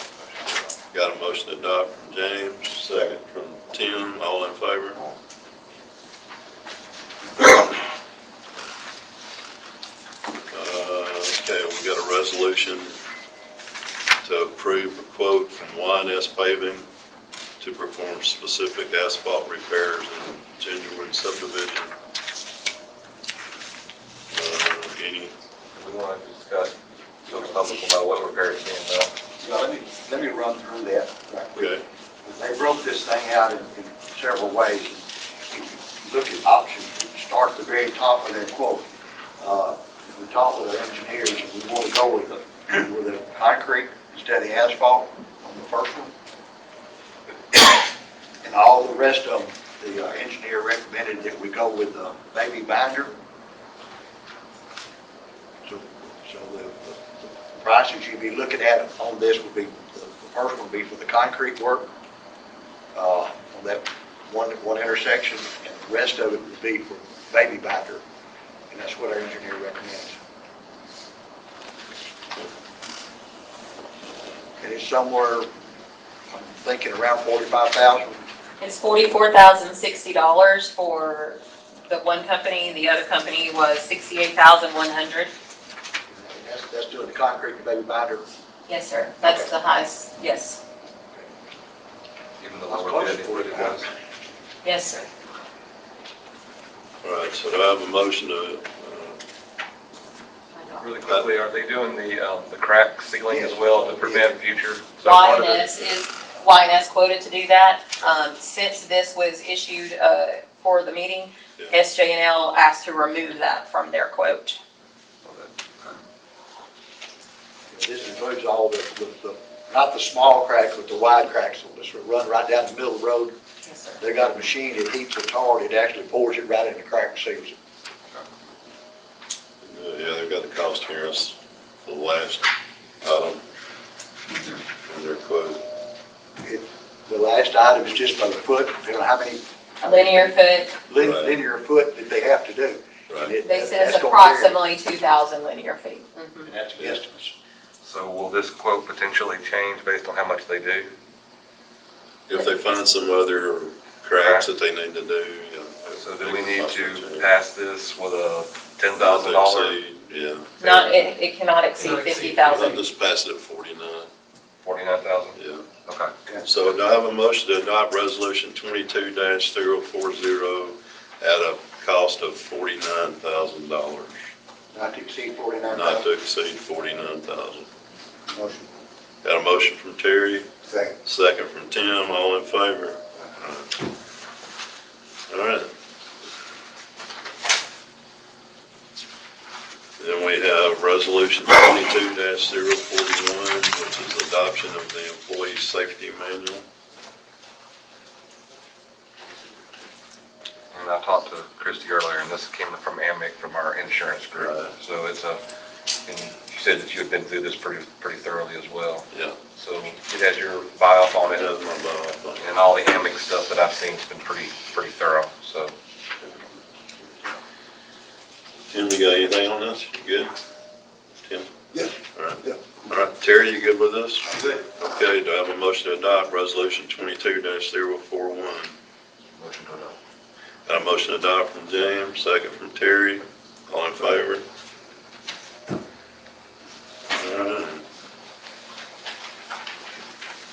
Got a motion to adopt from James, second from Tim, all in favor? Uh, Okay, we got a resolution to approve a quote from YNS paving to perform specific asphalt repairs in Gingerwood subdivision. Uh, Any We want to discuss, go public about what repairs being done. So let me, let me run through that right quick. Okay, They broke this thing out in in several ways. If you Look at options, start at the very top of their quote. Uh, We talked with our engineers, and we want to go with the, with the concrete instead of asphalt on the first one. And all the rest of them, the uh, engineer recommended that we go with the baby binder. So, so the- the the prices you'd be looking at on this would be, the first one would be for the concrete work, uh, on that one, one intersection, and the rest of it would be for baby binder, and that's what our engineer recommends. And it's somewhere, I'm thinking around forty-five thousand, It's forty-four thousand sixty dollars for the one company, the other company was sixty-eight thousand one hundred. that's, that's doing the concrete and baby binder. Yes, sir, that's the highest, yes, Even the That's lower close bid, to it would have 45. yes, sir. all right, so do I have a motion to, uh, I know. Really quickly, are they doing the, um, the crack sealing as well to prevent future? so part of it- YNS is, YNS quoted to do that. Um, since this was issued, uh, for the meeting, Yeah. SJNL asked to remove that from their quote. This includes all the, with the, not the small cracks, but the wide cracks, so this will run right down the middle of the road. Yes, sir. They got a machine that heats it hard, it actually pours it right in the crack and seals it. uh, uh, yeah, they've got the cost here, it's the last item in their quote. It- The last item is just by the foot, you know, how many A linear foot, lin- Right. linear foot that they have to do. And Right, it- they said it's that's gonna vary. approximately two thousand linear feet. Mhm. And that's the estimates. So will this quote potentially change based on how much they do? if they find some other cracks that they need to do, you know. So do we need to pass this with a ten thousand dollar, $1,000? Yeah, Not, it, it cannot exceed Cannot exceed- fifty I'll thousand. just pass it at forty-nine, forty-nine thousand? yeah. Okay. So do I have a motion to adopt resolution twenty-two 40 at a cost of forty-nine thousand dollars, Not to exceed forty-nine not thousand. to exceed forty-nine thousand. Motion. Got a motion from Terry? Second. Second from Tim, all in favor? All right. Then we have Resolution twenty-two 41 which is adoption of the Employee Safety Manual. And I talked to Christie earlier, and this came from Amic, from our insurance group. Right. So it's a, and you said that you had been through this pretty, pretty thoroughly as well. Yeah, So it has your buy-off on I it, have my bio on it. and all the Amic stuff that I've seen has been pretty, pretty thorough, so. Tim, you got anything on this? You good? Tim? Yeah. All right. Yeah. All right, Terry, you good with this? Good. Okay, do I have a motion to adopt Resolution twenty-two 41 Motion to adopt. Got a motion to adopt from James, second from Terry, all in favor? Alright.